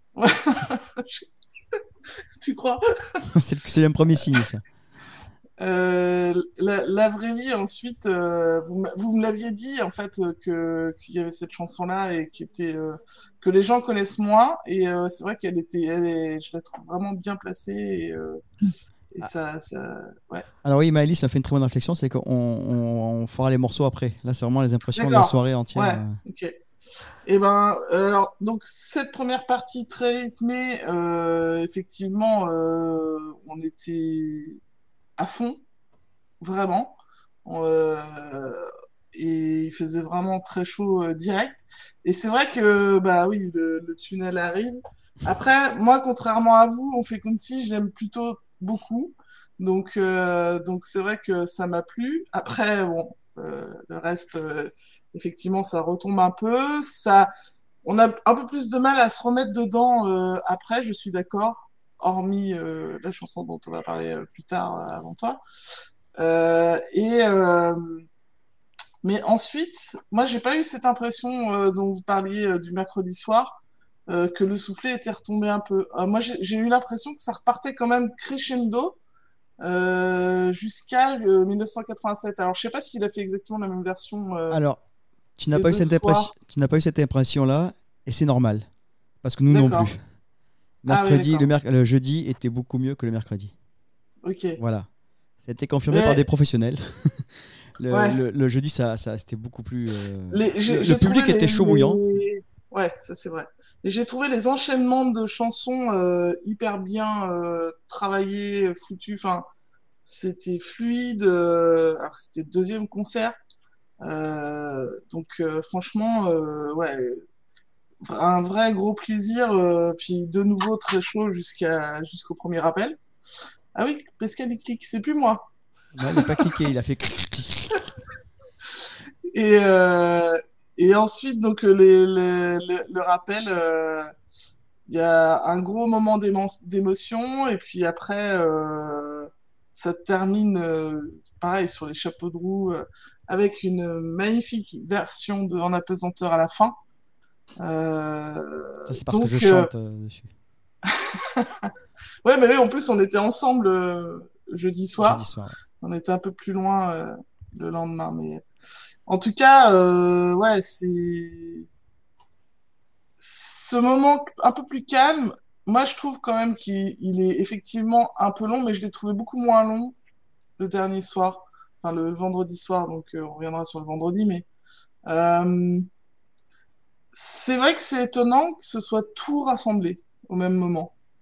Ouais. tu crois c'est le- c'est le premier signe ça. euh, la, la vraie vie, ensuite, euh, vous, m'a- vous me l'aviez dit en fait euh, que qu'il y avait cette chanson-là et qui était euh, que les gens connaissent moins et euh, c'est vrai qu'elle était, elle est- je la trouve vraiment bien placée et, euh, et ça, ça, ouais. Alors oui, Maëlys m'a fait une très bonne réflexion, c'est qu'on on, on fera les morceaux après. Là, c'est vraiment les impressions de la D'accord. soirée entière. euh. Ouais, ok. Et ben, euh, alors, donc, cette première partie très rythmée, euh, effectivement, euh, on était à fond, vraiment. On, euh, et il faisait vraiment très chaud euh, direct. Et c'est vrai que, bah oui, le, le tunnel arrive. Après, moi, contrairement à vous, on fait comme si je l'aime plutôt beaucoup. Donc, euh, donc c'est vrai que ça m'a plu. Après, bon, euh, le reste, euh, effectivement, ça retombe un peu. Ça, on a un peu plus de mal à se remettre dedans euh, après, je suis d'accord, hormis euh, la chanson dont on va parler euh, plus tard euh, avant toi. Euh, et euh, mais ensuite, moi, j'ai pas eu cette impression euh, dont vous parliez euh, du mercredi soir, euh, que le soufflet était retombé un peu. Euh, moi, j'ai j'ai eu l'impression que ça repartait quand même crescendo euh, jusqu'à euh, 1987. Alors, je sais pas s'il a fait exactement la même version. euh, Alors, tu n'as les pas, eu deux cette soirs. impression- tu n'as pas eu cette impression-là, et c'est normal, parce que nous non D'accord. plus. Ah oui, Mercredi, le, d'accord. merc- le jeudi était beaucoup mieux que le mercredi. Ok. Voilà. Ça a été confirmé Mais- par des professionnels. le, Ouais. le- le jeudi, ça, ça, c'était beaucoup plus. euh, Les- j'ai- le, le j'ai public trouvé était les- chaud bouillant. les- Ouais, ça c'est vrai. Et j'ai trouvé les enchaînements de chansons euh, hyper bien euh, travaillés, foutus. Enfin, c'était fluide. euh, alors c'était le deuxième concert. Euh, donc euh, franchement, euh, ouais, un vrai gros plaisir. euh, puis de nouveau très chaud jusqu'à jusqu'au premier rappel. Ah oui, Pascal il clique, c'est plus moi. Non, il n'a pas cliqué, il a fait. cric, cric. Et, euh, et ensuite, donc, euh, les, les- le, le rappel, euh, il y a un gros moment d'émo- d'émotion, et puis après, euh, ça termine, euh, pareil, sur les chapeaux de roue, euh, avec une magnifique version de En apesanteur à la fin. Euh, Ça, c'est parce que donc, je euh, chante euh, dessus. Ouais, mais oui, en plus, on était ensemble euh, jeudi soir. Jeudi soir, ouais. On était un peu plus loin euh, le lendemain. Mais... En tout cas, euh, ouais, c'est. Ce moment un peu plus calme, moi, je trouve quand même qu'il il est effectivement un peu long, mais je l'ai trouvé beaucoup moins long le dernier soir. Enfin, le vendredi soir, donc euh, on reviendra sur le vendredi, mais. euh, C'est vrai que c'est étonnant que ce soit tout rassemblé au même moment